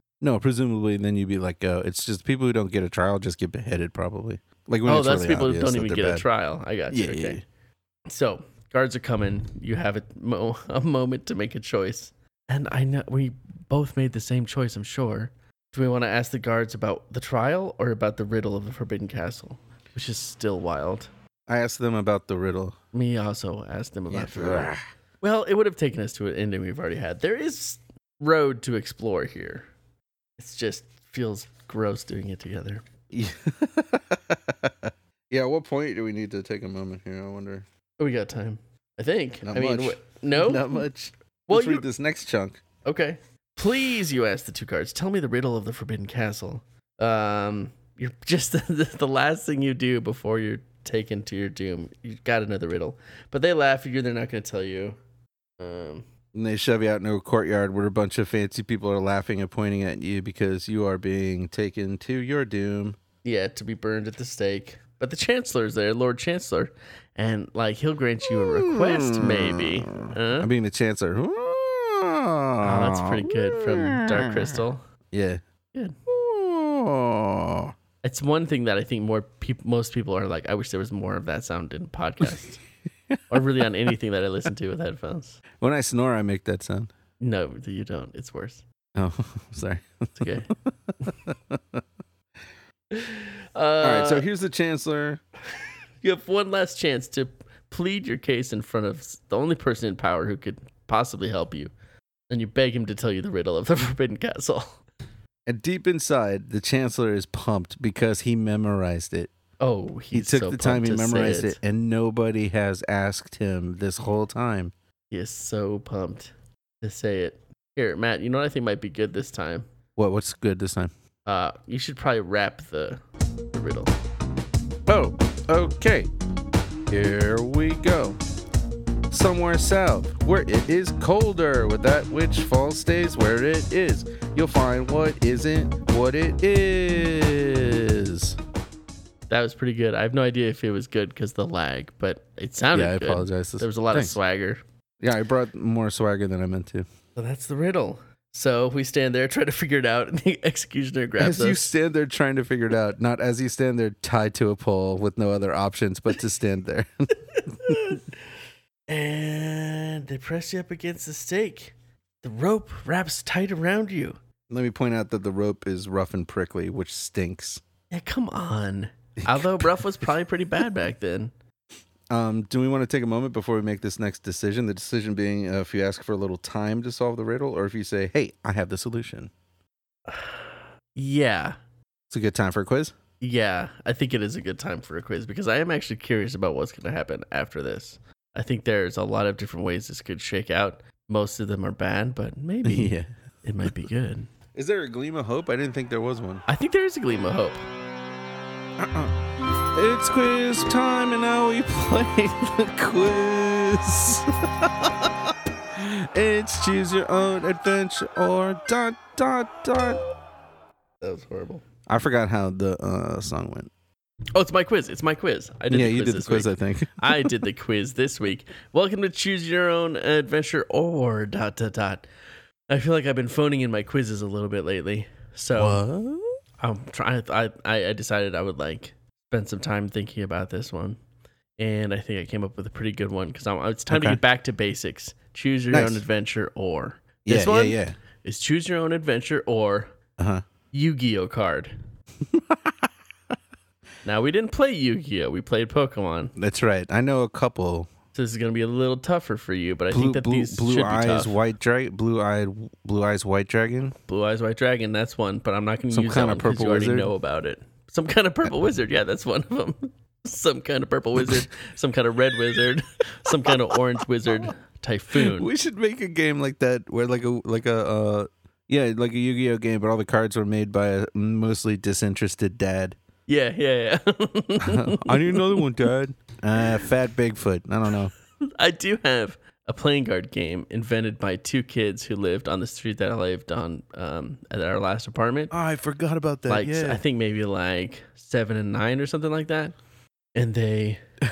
No, presumably then you'd be like, go. It's just people who don't get a trial just get beheaded, probably. Like when oh, it's that's really people who obvious don't that even they're get a bad. trial. I got you. Yeah, okay. yeah, yeah. So guards are coming. You have a, mo- a moment to make a choice, and I know we both made the same choice. I'm sure. Do we want to ask the guards about the trial or about the riddle of the Forbidden Castle, which is still wild? I asked them about the riddle. Me also asked them about the riddle. Ugh. Well, it would have taken us to an ending we've already had. There is road to explore here. It's just feels gross doing it together. Yeah. yeah. At what point do we need to take a moment here? I wonder. Oh, we got time. I think. Not I mean, much. wh- no, Not much. Well, Let's you, read this next chunk. Okay. Please, you asked the two guards, tell me the riddle of the Forbidden Castle. Um, you're just the, the last thing you do before your taken to your doom. You got another riddle. But they laugh at you. They're not going to tell you. Um, And they shove you out into a courtyard where a bunch of fancy people are laughing and pointing at you because you are being taken to your doom. yeah, to be burned at the stake. But the chancellor's there, Lord Chancellor, and like he'll grant you a request, maybe. Huh? Hmm. I mean, uh, the chancellor. Oh, that's pretty good from Dark Crystal. Yeah. Good. Oh. It's one thing that I think more peop most people are like. I wish there was more of that sound in podcasts, or really on anything that I listen to with headphones. When I snore, I make that sound. No, you don't. It's worse. Oh, sorry. It's okay. uh, All right. So here's the chancellor. you have one last chance to plead your case in front of s- the only person in power who could possibly help you, and you beg him to tell you the riddle of the Forbidden Castle. And deep inside, the chancellor is pumped because he memorized it. Oh, he's He took so the time, pumped he to say memorized it. it, and nobody has asked him this whole time. He is so pumped to say it. Here, Matt, you know what I think might be good this time? What? What's good this time? Uh, you should probably wrap the, the riddle. Oh, okay. Here we go. Somewhere south, where it is colder, where that which falls stays where it is. You'll find what isn't what it is. That was pretty good. I have no idea if it was good because the lag, but it sounded Yeah, I good. apologize. There was a lot Thanks. of swagger. Yeah, I brought more swagger than I meant to. So that's the riddle. So we stand there, try to figure it out, and the executioner grabs As you us. stand there trying to figure it out, not as you stand there tied to a pole with no other options but to stand there. and they press you up against the stake. The rope wraps tight around you. Let me point out that the rope is rough and prickly, which stinks. Yeah, come on. Although Ruff was probably pretty bad back then. Um, do we want to take a moment before we make this next decision? The decision being uh, if you ask for a little time to solve the riddle or if you say, hey, I have the solution. Yeah. It's a good time for a quiz. Yeah, I think it is a good time for a quiz because I am actually curious about what's going to happen after this. I think there's a lot of different ways this could shake out. Most of them are bad, but maybe it might be good. Is there a gleam of hope? I didn't think there was one. I think there is a gleam of hope. Uh-uh. It's quiz time, and now we play the quiz. it's choose your own adventure or dot dot dot. That was horrible. I forgot how the uh, song went. Oh, it's my quiz. It's my quiz. I did yeah, the you quiz did the this quiz, Week. I think. I did the quiz this week. Welcome to Choose Your Own Adventure or dot dot dot. I feel like I've been phoning in my quizzes a little bit lately. So What? I'm trying. I I I decided I would like spend some time thinking about this one, and I think I came up with a pretty good one because it's time to Okay. get back to basics. Choose your Nice. own adventure, or Yeah, this one yeah, yeah. is choose your own adventure or Uh huh. Yu-Gi-Oh card. now we didn't play Yu-Gi-Oh, we played Pokemon, That's right. I know a couple. so this is gonna be a little tougher for you. But I Blue, think that blue, these blue should eyes, be tough. white dragon. Blue eyed, blue eyes, white dragon. Blue Eyes White Dragon, that's one, but I'm not going to Some use kind that of one 'cause purple you already wizard? know about it. Some kind of purple wizard, yeah, that's one of them. Some kind of purple wizard, some kind of red wizard, some kind of orange wizard, typhoon. We should make a game like that where like a like a uh yeah, like a Yu-Gi-Oh game, but all the cards were made by a mostly disinterested dad. yeah, yeah, yeah. I need another one, Dad. Uh, fat Bigfoot. I don't know. I do have a playing card game invented by two kids who lived on the street that I lived on um, at our last apartment. Oh, I forgot about that. like I yeah. think maybe like seven and nine or something like that. And they